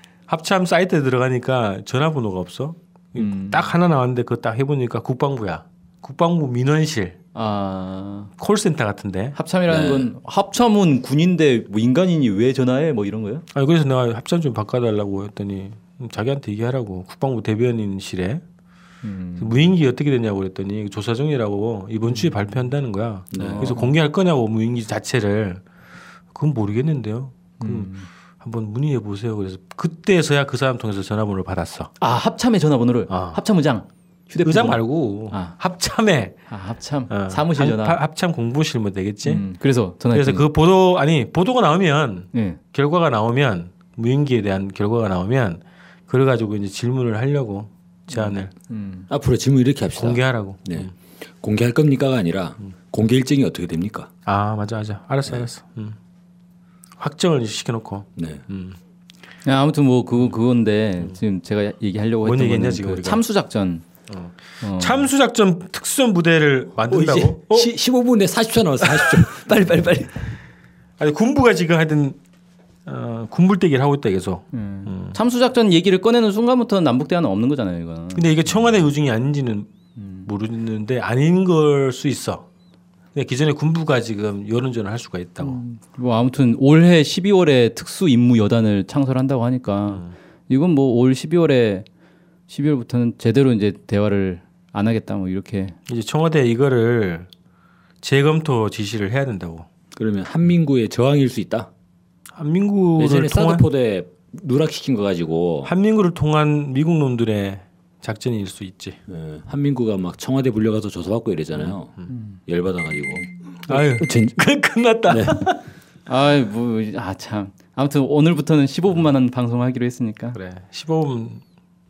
합참 사이트에 들어가니까 전화번호가 없어. 음. 딱 하나 나왔는데 그거 딱 해보니까 국방부야. 국방부 민원실 아 콜센터 같은데. 합참이라는 건 합참은 군인데 뭐 인간인이 왜 전화해 뭐 이런 거예요? 아 그래서 내가 합참 좀 바꿔달라고 했더니 음, 자기한테 얘기하라고 국방부 대변인실에 음. 그래서 무인기 어떻게 됐냐고 그랬더니 조사 중이라고 이번 주에 발표한다는 거야. 네. 그래서 공개할 거냐고 무인기 자체를 그건 모르겠는데요. 그럼 음. 한번 문의해 보세요. 그래서 그때서야 그 사람 통해서 전화번호를 받았어. 아 합참의 전화번호를 아. 합참 의장 휴대폰 의장 번호. 말고 아. 합참에 아 합참 어, 사무실 한- 전화 파- 합참 공부실 뭐 되겠지. 음, 그래서 전화했더니 그래서 그 보도 아니 보도가 나오면 예. 결과가 나오면 무인기에 대한 결과가 나오면 그래 가지고 이제 질문을 하려고 제안을 음. 앞으로 질문 이렇게 합시다. 공개하라고. 네. 공개할 겁니까가 아니라 공개 일정이 어떻게 됩니까? 아 맞아 맞아 알았어 알았어. 네. 음. 확정을 시켜놓고 네. 야, 아무튼 뭐 그거 그건데 지금 제가 얘기하려고 음. 뭔 했던 얘기했냐, 거는 지금 그 우리가? 참수 작전 어. 참수 작전 특수전 부대를 만든다고? 어, 이제 시, 15분에 40초 나왔어. 40초. 빨리 빨리 빨리. 아니 군부가 지금 하여튼 어, 군불대기를 하고 있다 계속. 음. 참수작전 얘기를 꺼내는 순간부터 남북 대화는 없는 거잖아요, 이거는. 근데 음. 이게 청와대 의중이 아닌지는 모르는데 아닌 걸 수 있어. 근데 기존의 군부가 지금 여론전을 할 수가 있다고. 음. 뭐 아무튼 올해 12월에 특수 임무 여단을 창설한다고 음. 하니까 이건 뭐 올 12월에 12월부터는 제대로 이제 대화를 안 하겠다 뭐 이렇게 이제 청와대 이거를 재검토 지시를 해야 된다고. 그러면 한민구의 저항일 수 있다. 한민구를 예전에 통한 사드포대 누락시킨 거 가지고 한민구를 통한 미국 놈들의 작전일 수 있지. 예, 한민구가 막 청와대 불려가서 조사받고 이랬잖아요. 음. 열받아가지고 아유, 젠- 끝났다. 네. 아뭐아참 아무튼 오늘부터는 15분만 한 방송하기로 했으니까 그래. 15분